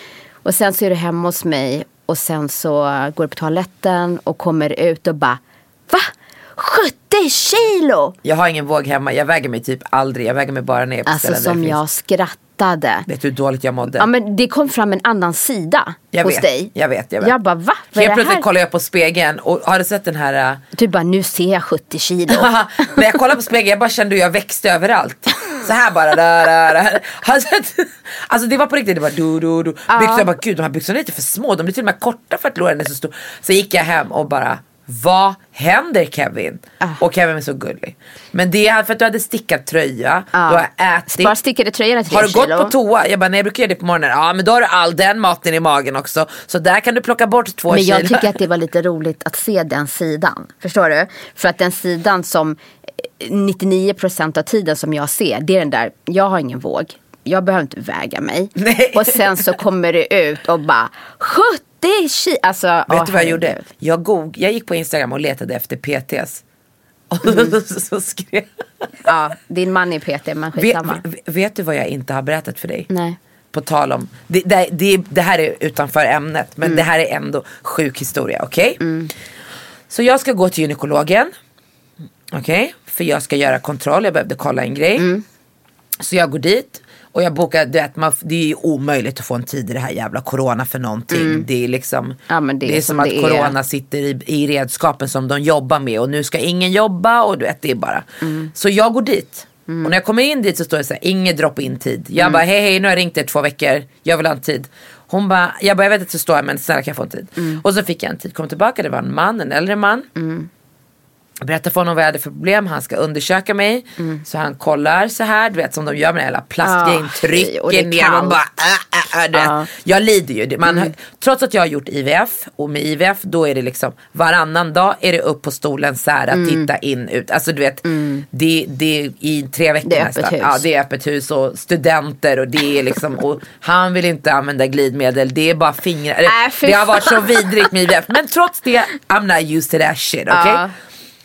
Och sen så är du hemma hos mig. Och sen så går du på toaletten och kommer ut och bara Va? 70 kilo! Jag har ingen våg hemma. Jag väger mig typ aldrig. Jag väger mig bara är på Alltså som jag finns. Skrattade. Vet du hur dåligt jag mådde? Ja men det kom fram en annan sida jag hos vet, dig. Jag vet, jag vet. Jag bara va? Vad Helt plötsligt kollar jag på spegeln och har du sett den här äh, Du bara nu ser jag 70 kilo. När jag kollade på spegeln jag bara kände hur jag växte överallt. Så här bara. Där, där, där. Alltså, det var på riktigt. Det var du, du, du. Byxor, jag bara gud de här byxorna är lite för små. De blir till och med korta för att låren är så stor. Så gick jag hem och bara vad händer Kevin? Ah. Och Kevin är så gullig. Men det är för att du hade stickat tröja. Du har ätit. Bara stickade tröjan Har du kilo. gått på toa? Jag bara, nej jag brukar göra det på morgonen. Ja men då har du all den maten i magen också. Så där kan du plocka bort två Men jag kilo. tycker att det var lite roligt att se den sidan. Förstår du? För att den sidan som eh, 99% av tiden som jag ser, det är den där, jag har ingen våg. Jag behöver inte väga mig. Nej. Och sen så kommer det ut och bara 70 kilo. Alltså, Vet du vad jag gjorde? herregud. Jag, goog- jag gick på Instagram och letade efter PTs. Mm. så skrev Ja, din man är PT men vet, skitsamma. vet, vet du vad jag inte har berättat för dig? Nej. På tal om, det, det, det, det här är utanför ämnet men Mm. det här är ändå sjuk historia, okej? Så jag ska gå till gynekologen, okej? För jag ska göra kontroll, jag behövde kolla en grej. Mm. Så jag går dit och jag bokar, du vet, man, det är omöjligt att få en tid i det här jävla corona för någonting. Det är liksom, Mm. Ja, det det är som som att är. corona sitter i, i redskapen som de jobbar med och nu ska ingen jobba och du vet det är bara. Mm. Så jag går dit. Och när jag kommer in dit så står det så här, ingen drop-in tid. Jag Mm. bara, hej hej nu har jag ringt er två veckor, jag vill ha en tid. Hon bara, jag bara, jag vet att det står här men snälla kan jag få en tid? Mm. Och så fick jag en tid, kom tillbaka, det var en man, en äldre man. Jag berättade för honom vad jag hade för problem, han ska undersöka mig. Så han kollar så här, du vet som de gör med den hela plastgrejen, Ah, det trycker ner och bara äh, äh, äh, du vet. Ja. Jag lider ju. Det- Man, har- Trots att jag har gjort IVF och med IVF då är det liksom varannan dag är det upp på stolen så här att titta in ut. Alltså du vet det, det är i tre veckor Det är nästan. hus. Ja det är öppet hus och studenter och det är liksom och han vill inte använda glidmedel. Det är bara fingrar. Äh, det har varit så vidrigt med IVF. Men trots det I'm not used to that shit. Okay? Ja.